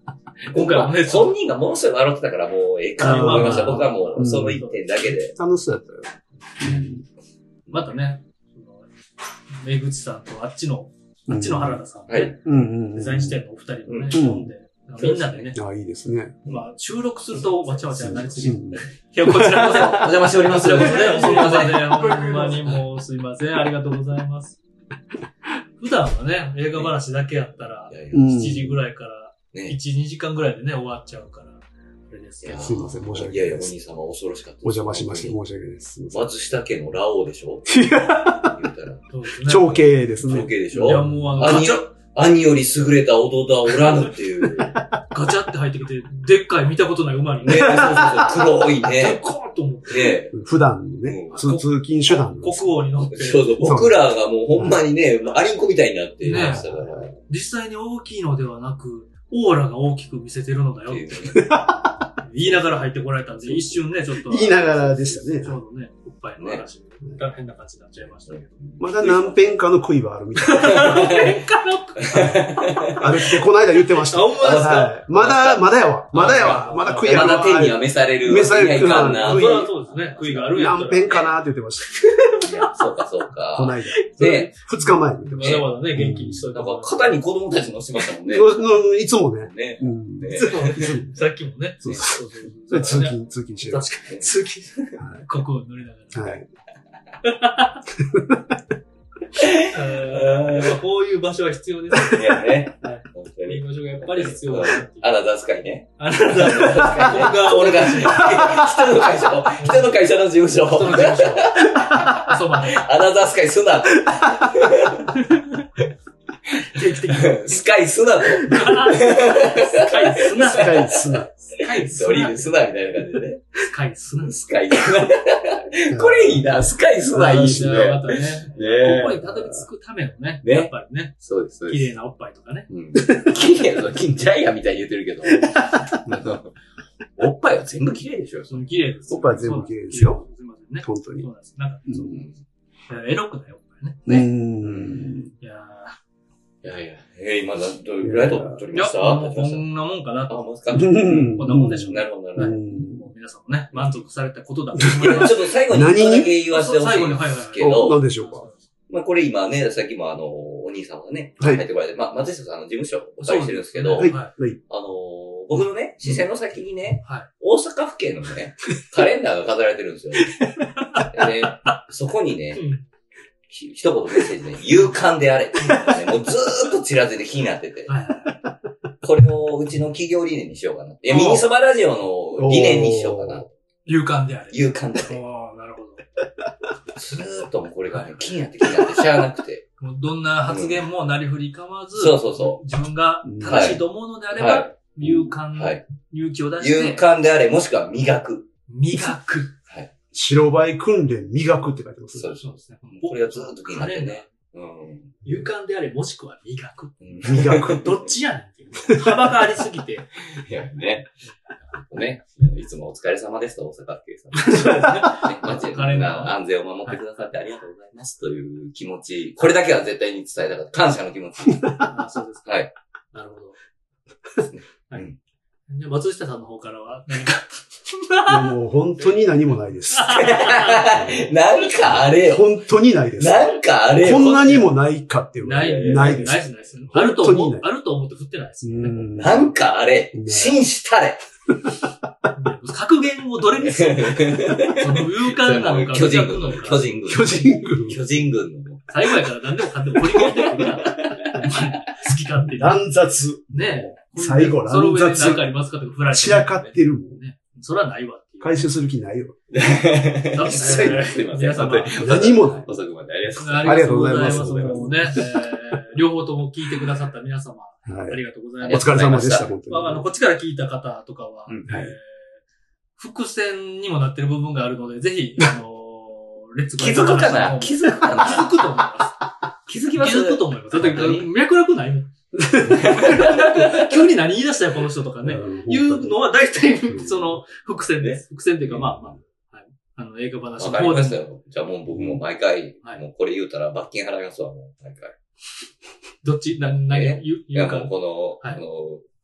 今回もね、ちょっ本人がものすごい笑ってたから、もうええかと思いました。僕はもう、その一点だけで。楽しそうやったよ。とまたね、その江口さんとあっちの、あっちの原田さん、はねい。うんうんうん。デザイン視点のお二人もね、うん飲んで、みんなでね、ああ、いいですね。まあ、収録するとわちゃわちゃになりすぎうる。んいや、こちらこそ、お邪魔しておりまこす。ちらこそね、おそばんで、ほんまにもうすいません、ありがとうございます。普段はね、映画話だけやったら、いやいやうん7時ぐらいから、1、ね。 2時間ぐらいでね、終わっちゃうから、あれですけど。すいません申し訳ないいやいや、お兄様恐ろしかったです。お邪魔しまして、申し訳ないです。松下家のラオウでしょい言ったら。そうですね。長兄です情ね。景でしいや、ょもうあの、ガ兄チャ、兄より優れた弟はおらぬって いう。ね、ガチャって入ってきて、でっかい見たことない馬にそうね、そうそう、黒いでね っ。かーと思って、ね。普段のねう、ん通通勤手段なんで国す。王に乗って、そうそう、僕らがもうほんまにね、アリンコみたいになってましたから。っ実際に大きいのではなく、オーラが大きく見せてるのだよてっいてう言いながら入ってこられたんで、一瞬ね、ちょっと。言いながらでしたねちょうどね、おっぱいの話で、大変な感じになっちゃいましたけど。まだ何編かの悔いはあるみたいな。あるって、この間言ってました。あほんまですかはいまだ、まだやわ。まだやわ。まだ悔いまあるわ。だ手には召される。召されるいやいかん な。そ悔れはそうですね。悔いがあるやん何編かなって言ってました。そうか、そうこ のか。間。ね。二日前に言ってまましだまだね、元気にしといてなんもらかう、肩に子供たち乗せましたもんね。たのの。いつもね。ね。うんねいつもいつもさっきもね。そうそうそう それ通ね勤、通勤してる。確かに。通勤。ここを乗りながはい。ら。えーまあこういう場所は必要ですいやねはい。本当ね。いに。う場所がやっぱり必要だなっていうあなた扱いね。あなたは俺が、人の会社の、人の会社の事務所。その事務 所。そばで。アナザースカイすな。定期的 に。スカイすなと。深い砂。世界に 素直深いド砂リル。すなみたいな感じでね。深い砂。スカイすな。これいいな。スカイすないいしね。またね。ねここにたどり着くためのね、ねやっぱりね、そうです、そう綺で麗す。なおっぱいとかね。うん綺麗な、ジャイアンみたいに言ってるけど。おっぱいは全部綺麗でしょ。その綺麗です。おっぱいは全部綺麗ですよ。すいませんね。本当にそ。うなんです。なんか、うそんうエロくないおっぱいね。うう。んんいやいやいや、えー、今だ、どれぐらいと撮りーいまやしたも撮うりこましたんなもんかなあ、と。もうですかうんこんなもんでしょうね。なるほど、なるほうど。んもう皆さんもね、満足されたことだとい思いやまちす。ょっと最後に一個だけ言わせてほしいんですけおど、何でしょうかまあこれ今ね、さっきもあの、お兄さんがね、はい入ってこられて、まあ松下さんの事務所お借りしてるんですけど、はい。ははい。あの、僕のね、視線の先にね、はい大阪府警のね、カレンダーが飾られてる んですよ。でね、そこにね、うんひ一言メッセージで、勇敢であれっていうのがね、もうずーっとちらついて気になってて、はいはいこれをうちの企業理念にしようかな。いや、ミニそばラジオの理念にしようかな。勇敢であれ。勇敢であれ。おーなるほど。ずーっともうこれがね、気になって気になってしゃあなくて。もうどんな発言もなりふり構わず、そうそうそ自分が正しいと思うのであれば、は勇敢、い。はい。勇気を出して、勇敢であれ、もしくは磨く。磨く。白バイ訓練磨くって書い てます。そうそうですね。これがずーっと気になってね。うん。勇敢であれ、もしくは磨く。うん磨く。どっちやねんっていう。幅がありすぎ て。いや、ね。ね。いつもお疲れ様ですと、大阪府警さん。 ね、街カレンダー安全を守ってくださってありがとうございますという気持ち。これだけは絶対に伝えたかった。感謝の気持ち。あそうですか。はい。 なるほど。うはんい。じゃあ松下さんの方からは何か、いやもう本当に何もな いです。なんかあれよ。本当にないです。なんかあれよ。こんなにもないかっていうのはないやいいやないで。ですすないです、ないです。あると思本う当に、あると思って振ってないですうよね。んなんかあれ。紳士たれ。で格言をどれにする のか、その勇敢なのか、巨人無弱軍の なの。か巨人軍。巨人軍。巨人軍の。最後やから何でもかんでも掘り込んでくるな。好き勝手に。乱雑。ねえ。最後その上で乱雑何かありますかとか振られて。散らかってるもん。ね。それはないわっていう。回収する気 ないよ。一切ない すいません。皆様本当に何もない。遅くまでありがとうございます。ありがとうございます。ありがとうございますもうね、えー両方とも聞いてくださった皆様、はあい。りがとうございおます。疲れ様でした、本まあ、あの、当こっちから聞いた方とかは、うんえはいー伏線にもなってる部分があるので、ぜひ、あのー、レッツゴー気づくかのな方も気づくかな気づくと思いま。気づきますす気づくと思います。だって本当に、脈絡ないも ん。急に何言い出したよ、この人とかに。ね。ん言うのは大体う、んその、伏線です。伏線っていうか、まあまあ、はい、あの、映画話わのかり方までしたも、よ。じゃあもう僕も毎回、はいもうこれ言うたら罰金払いますわ、もう毎回。どっち、な何、え何言うい言やうもかう。この、はいあの、